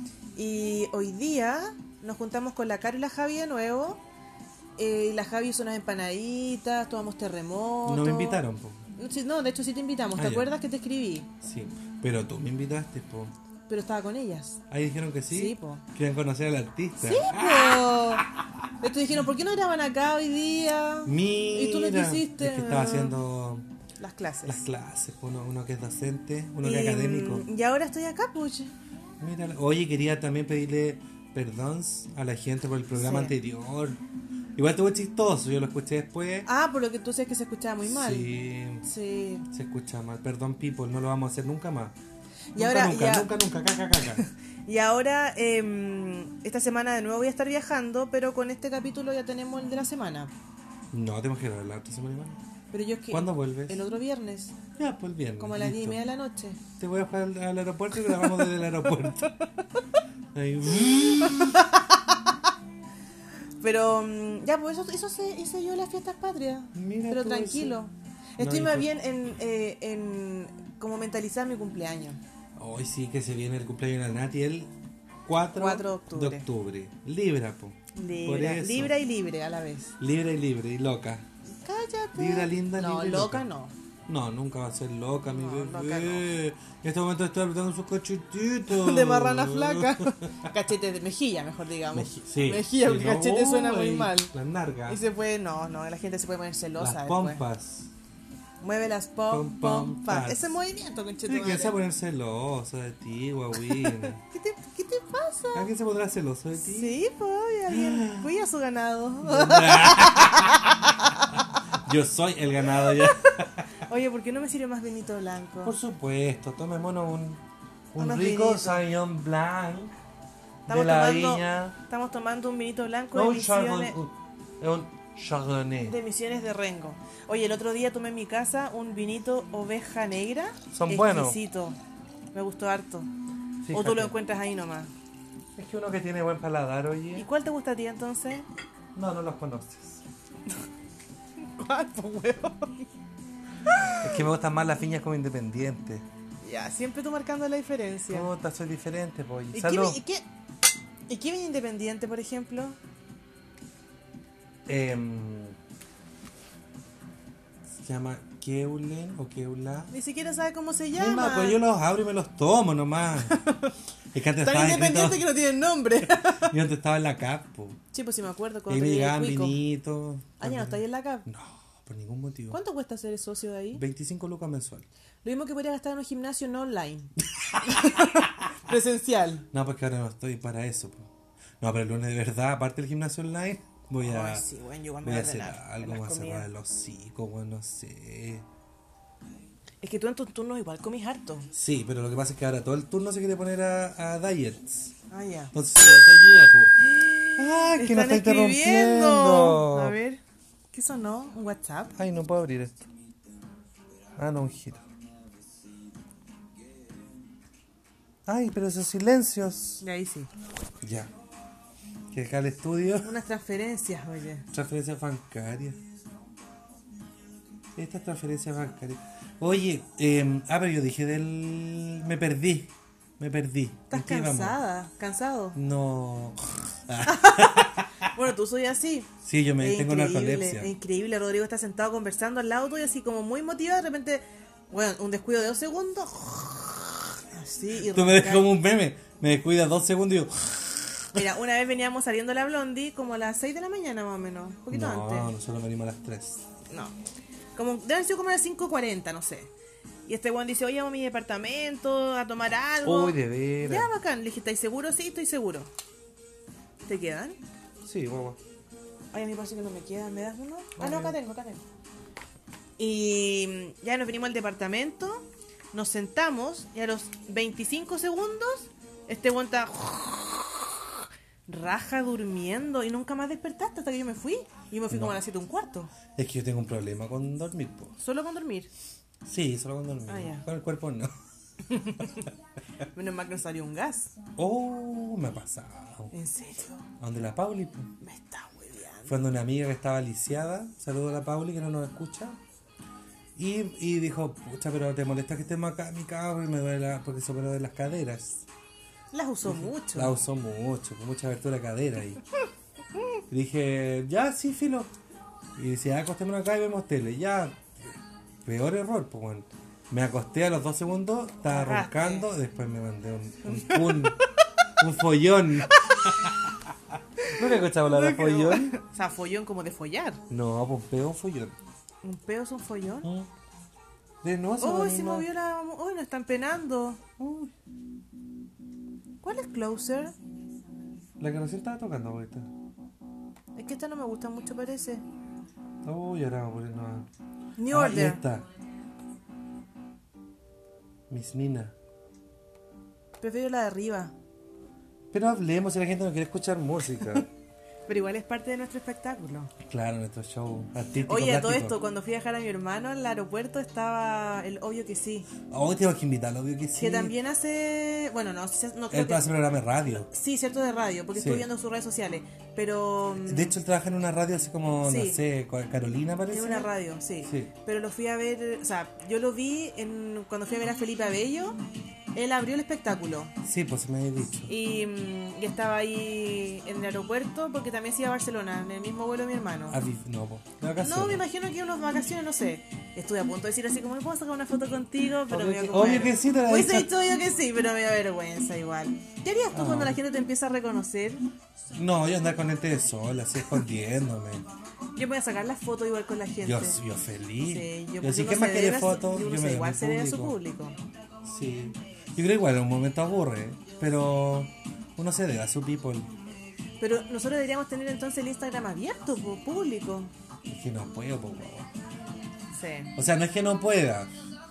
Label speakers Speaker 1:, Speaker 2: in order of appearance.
Speaker 1: Y hoy día nos juntamos con la Caro y la Javi de nuevo. Eh, y la Javi hizo unas empanaditas, tomamos terremoto.
Speaker 2: No me invitaron, po.
Speaker 1: No, sí, no, de hecho sí te invitamos.
Speaker 2: Ah,
Speaker 1: ¿Te
Speaker 2: ya.
Speaker 1: acuerdas que te escribí?
Speaker 2: Sí. Pero tú me invitaste, po.
Speaker 1: Pero estaba con ellas.
Speaker 2: Ahí dijeron que sí.
Speaker 1: Sí, po.
Speaker 2: Quieren conocer al artista.
Speaker 1: Sí,
Speaker 2: Ah.
Speaker 1: po. De hecho dijeron, ¿por qué no graban acá hoy día?
Speaker 2: Mira,
Speaker 1: ¿Y tú lo que hiciste?
Speaker 2: Es que estaba
Speaker 1: Ah.
Speaker 2: haciendo
Speaker 1: Las clases.
Speaker 2: las clases, po, uno, uno que es docente, uno que
Speaker 1: y,
Speaker 2: es académico.
Speaker 1: Y ahora estoy acá, puche.
Speaker 2: Mira, oye, quería también pedirle perdón a la gente por el programa
Speaker 1: Sí.
Speaker 2: anterior. Igual estuvo chistoso, yo lo escuché después.
Speaker 1: Ah, por lo que tú decías que se escuchaba muy mal.
Speaker 2: Sí,
Speaker 1: Sí.
Speaker 2: se escucha mal. Perdón, people, no lo vamos a hacer nunca más.
Speaker 1: Y
Speaker 2: nunca,
Speaker 1: ahora-
Speaker 2: nunca,
Speaker 1: y a-
Speaker 2: nunca, nunca, caca, caca.
Speaker 1: Y ahora, em, esta semana de nuevo voy a estar viajando, pero con este capítulo ya tenemos el de la semana.
Speaker 2: No, tenemos que hablar la otra semana igual.
Speaker 1: Pero yo es que.
Speaker 2: ¿Cuándo vuelves?
Speaker 1: El otro viernes,
Speaker 2: Ya, pues bien.
Speaker 1: como a las 10 y media de la noche.
Speaker 2: Te voy a bajar al, al aeropuerto y grabamos desde el aeropuerto. Ahí,
Speaker 1: Pero mm, ya, pues eso, eso se, hice yo en las fiestas patrias.
Speaker 2: Mira
Speaker 1: pero
Speaker 2: tú
Speaker 1: tranquilo.
Speaker 2: No,
Speaker 1: Estoy
Speaker 2: y
Speaker 1: más
Speaker 2: pues-
Speaker 1: bien en, eh, en como mentalizar mi cumpleaños.
Speaker 2: Hoy sí que se viene el cumpleaños de la Nati el 4,
Speaker 1: 4 de octubre.
Speaker 2: octubre. Libra, po. Por
Speaker 1: Libra,
Speaker 2: eso.
Speaker 1: libra y libre a la vez.
Speaker 2: Libre y libre y loca.
Speaker 1: Cállate.
Speaker 2: Libra linda,
Speaker 1: No,
Speaker 2: libre y
Speaker 1: loca
Speaker 2: loca.
Speaker 1: no.
Speaker 2: No, nunca va a ser loca, mi
Speaker 1: No,
Speaker 2: bebé.
Speaker 1: loca no.
Speaker 2: En este momento estoy apretando sus cachetitos.
Speaker 1: De marrana flaca. Cachete de mejilla, mejor digamos.
Speaker 2: Meji- sí,
Speaker 1: Mejilla,
Speaker 2: sí,
Speaker 1: porque
Speaker 2: no,
Speaker 1: cachete suena muy
Speaker 2: y
Speaker 1: mal.
Speaker 2: Las nargas.
Speaker 1: Y se puede, no, no, pues. la gente se puede poner celosa.
Speaker 2: las
Speaker 1: después.
Speaker 2: pompas.
Speaker 1: Mueve las pom,
Speaker 2: Pom,
Speaker 1: pom,
Speaker 2: pompas.
Speaker 1: pam. Ese movimiento, conchito.
Speaker 2: Sí, que se va a poner celosa de ti, guagüina.
Speaker 1: ¿Qué, te, ¿Qué te pasa?
Speaker 2: ¿Alguien se pondrá celoso de ti?
Speaker 1: Sí, pues, alguien cuida su ganado.
Speaker 2: Yo soy el ganado ya.
Speaker 1: Oye, ¿por qué no me sirve más vinito blanco?
Speaker 2: Por supuesto, tomémonos un, un
Speaker 1: Unos
Speaker 2: rico
Speaker 1: vinitos.
Speaker 2: Sauvignon Blanc
Speaker 1: Estamos
Speaker 2: de la
Speaker 1: tomando,
Speaker 2: viña.
Speaker 1: estamos tomando un vinito blanco
Speaker 2: No
Speaker 1: de
Speaker 2: un Chardonnay,
Speaker 1: misiones,
Speaker 2: un, es un Chardonnay.
Speaker 1: de misiones de Rengo. Oye, el otro día tomé en mi casa un vinito oveja negra.
Speaker 2: Son buenos.
Speaker 1: Exquisito. Me gustó harto. O tú
Speaker 2: Fíjate.
Speaker 1: lo encuentras ahí nomás.
Speaker 2: Es que uno que tiene buen paladar,
Speaker 1: ¿Y
Speaker 2: oye.
Speaker 1: cuál te gusta a ti entonces?
Speaker 2: No, no los conoces. pues,
Speaker 1: ¿Cuál, po, weón?
Speaker 2: Es que me gustan más las piñas como independiente.
Speaker 1: Ya, siempre tú marcando la diferencia.
Speaker 2: Puta, soy diferente, pues.
Speaker 1: ¿Y qué,
Speaker 2: Oh, Salud.
Speaker 1: vi- y qué, y qué viene independiente, por ejemplo?
Speaker 2: Em, se llama Keulen o Keula.
Speaker 1: Ni siquiera sabe cómo se
Speaker 2: Misma,
Speaker 1: llama.
Speaker 2: pues yo los abro y me los tomo nomás. Es que antes
Speaker 1: Tan
Speaker 2: estaba
Speaker 1: independiente que
Speaker 2: escrito-
Speaker 1: no tiene nombre.
Speaker 2: Yo antes estaba en la CAP, po.
Speaker 1: sí, pues sí me acuerdo
Speaker 2: Y ahí
Speaker 1: cuando
Speaker 2: me
Speaker 1: llegué a
Speaker 2: llegaban
Speaker 1: Cuico.
Speaker 2: vinitos.
Speaker 1: Ah, ya no está ahí en la CAP.
Speaker 2: No, por ningún motivo.
Speaker 1: ¿Cuánto cuesta ser socio de ahí?
Speaker 2: 25 lucas mensual.
Speaker 1: Lo mismo que podría gastar en un gimnasio no online. Presencial.
Speaker 2: No, porque ahora no estoy para eso. po. No, pero el lunes de verdad, aparte del gimnasio online, voy a,
Speaker 1: Ay, sí, bueno, yo igual me
Speaker 2: voy a
Speaker 1: voy a
Speaker 2: hacer
Speaker 1: ordenar
Speaker 2: algo
Speaker 1: las
Speaker 2: más cerrado
Speaker 1: comidas.
Speaker 2: el hocico, bueno, no sé.
Speaker 1: Es que tú en tus turnos igual comís harto.
Speaker 2: Sí, pero lo que pasa es que ahora todo el turno se quiere poner a, a diets.
Speaker 1: Ah, ya.
Speaker 2: Entonces, igual te ayuda, po. Ah, que no
Speaker 1: Están
Speaker 2: está
Speaker 1: escribiendo.
Speaker 2: interrumpiendo.
Speaker 1: A ver. ¿Qué sonó? ¿Un WhatsApp?
Speaker 2: Ay, no puedo abrir esto. Ah, no, un giro. Ay, pero esos silencios.
Speaker 1: Y ahí sí.
Speaker 2: Ya. Que acá el estudio.
Speaker 1: Unas transferencias, oye.
Speaker 2: Transferencias bancarias. Estas transferencias bancarias. Oye, eh, ah, pero yo dije del. Me perdí. Me perdí.
Speaker 1: ¿Estás
Speaker 2: ¿En qué íbamos?
Speaker 1: cansada? ¿Cansado?
Speaker 2: No.
Speaker 1: Bueno, tú soy así.
Speaker 2: Sí, yo me
Speaker 1: Es
Speaker 2: tengo
Speaker 1: increíble,
Speaker 2: narcolepsia.
Speaker 1: es increíble. Rodrigo está sentado conversando al lado tuyo, así como muy motivado. De repente, bueno, un descuido de dos segundos. Así. Y
Speaker 2: Tú me ves
Speaker 1: roncar.
Speaker 2: como un meme. Me descuidas dos segundos y yo.
Speaker 1: Mira, una vez veníamos saliendo la Blondie como a las 6 de la mañana más o menos. Un poquito
Speaker 2: No,
Speaker 1: antes.
Speaker 2: nosotros venimos a las 3.
Speaker 1: No. Como, deben ser como a las 5.40, no sé. Y este weón dice, oye, vamos a mi departamento a tomar algo.
Speaker 2: Uy, de veras.
Speaker 1: Ya, bacán. Le dije, ¿estáis seguro? Sí, estoy seguro. ¿Te quedan?
Speaker 2: Sí, guagua.
Speaker 1: Ay, a mí parece que no me quedan. ¿Me das uno? Ah, no, acá tengo, acá tengo. Y mm, ya nos vinimos al departamento, nos sentamos y a los 25 segundos este weón está raja durmiendo y nunca más despertaste hasta que yo me fui. Yo me fui como a las 7 un cuarto,
Speaker 2: Es que yo tengo un problema con dormir, po.
Speaker 1: solo con dormir.
Speaker 2: Sí, solo con dormir.
Speaker 1: Ah, ya.
Speaker 2: Con el cuerpo no.
Speaker 1: Menos mal que nos salió un gas.
Speaker 2: Oh, me ha pasado.
Speaker 1: ¿En serio?
Speaker 2: ¿A dónde la Pauli, po?
Speaker 1: Me está hueveando.
Speaker 2: Fue donde una amiga que estaba lisiada. Saludo a la Pauli que no nos escucha. Y, y dijo, pucha, pero te molesta que estemos acá en mi cabra y me duele la- porque se operó de las caderas.
Speaker 1: Las usó mucho.
Speaker 2: La usó mucho, con mucha abertura de cadera ahí. Y dije, ya, sí, filo. Y decía, "Ah, acostémonos acá y vemos tele. Ya, peor error, pues bueno. Me acosté a los dos segundos, estaba
Speaker 1: Cagaste.
Speaker 2: roncando, después me mandé un, un, un, un follón. ¿No le escuchaba la palabra follón?
Speaker 1: O sea, follón como de follar.
Speaker 2: No, pues pegó un follón.
Speaker 1: Un peo es un follón.
Speaker 2: De no, se
Speaker 1: Uy,
Speaker 2: movió
Speaker 1: se
Speaker 2: nada.
Speaker 1: Oh, movió la. Uy, nos están penando. Uy. ¿Cuál es Closer?
Speaker 2: La que recién estaba tocando ahorita.
Speaker 1: Es que esta no me gusta mucho, parece.
Speaker 2: Uy, ahora vamos a poner nada.
Speaker 1: New
Speaker 2: pues, Ah, y
Speaker 1: Order.
Speaker 2: esta. Miss Nina.
Speaker 1: Prefiero la de arriba.
Speaker 2: Pero hablemos si la gente no quiere escuchar música.
Speaker 1: Pero igual es parte de nuestro espectáculo.
Speaker 2: claro, nuestro show artístico.
Speaker 1: Oye, a todo
Speaker 2: plástico.
Speaker 1: esto, cuando fui a dejar a mi hermano al aeropuerto estaba el obvio que sí.
Speaker 2: Oh, tengo que invitarlo, obvio que sí.
Speaker 1: Que también hace. Bueno, no, se- no creo
Speaker 2: Él
Speaker 1: que.
Speaker 2: hace programa de radio.
Speaker 1: Sí, cierto, de radio, porque
Speaker 2: Sí.
Speaker 1: estuve viendo sus redes sociales. Pero. mm,
Speaker 2: De hecho, él trabaja en una radio así como,
Speaker 1: Sí.
Speaker 2: no sé, co- Carolina parece.
Speaker 1: En una radio, sí.
Speaker 2: Sí.
Speaker 1: Pero lo fui a ver, o sea, yo lo vi en, cuando fui a ver a Felipe Abello. Él abrió el espectáculo
Speaker 2: Sí, pues me había dicho.
Speaker 1: y, mm, y estaba ahí en el aeropuerto porque también se iba a Barcelona, en el mismo vuelo de mi hermano.
Speaker 2: A Viv- Ah, no, po. De vacaciones.
Speaker 1: No, me imagino que unas vacaciones, no sé. Estuve a punto de decir así como, ¿me puedo sacar una foto contigo? Pero
Speaker 2: Obvio
Speaker 1: me dio
Speaker 2: que-
Speaker 1: como
Speaker 2: obvio
Speaker 1: ver-
Speaker 2: que sí, te la
Speaker 1: Hubiese
Speaker 2: dije.
Speaker 1: dicho obvio que sí, pero me da vergüenza igual. ¿Qué harías tú
Speaker 2: Ah.
Speaker 1: cuando la gente te empieza a reconocer?
Speaker 2: No, yo andar con gente de sol, así escondiéndome.
Speaker 1: Yo voy a sacar las fotos igual con la gente.
Speaker 2: Yo, yo feliz.
Speaker 1: Sí, yo,
Speaker 2: yo así
Speaker 1: uno
Speaker 2: que más
Speaker 1: se
Speaker 2: que
Speaker 1: debe
Speaker 2: de
Speaker 1: a-
Speaker 2: fotos,
Speaker 1: y
Speaker 2: yo
Speaker 1: uno
Speaker 2: me
Speaker 1: se
Speaker 2: debo
Speaker 1: igual
Speaker 2: al
Speaker 1: se debe a su público.
Speaker 2: Sí. Yo creo igual en un momento aburre, pero uno se debe a su people.
Speaker 1: Pero nosotros deberíamos tener entonces el Instagram abierto, po, público.
Speaker 2: Es que no puedo, po, guau.
Speaker 1: Sí.
Speaker 2: O sea, no es que no pueda,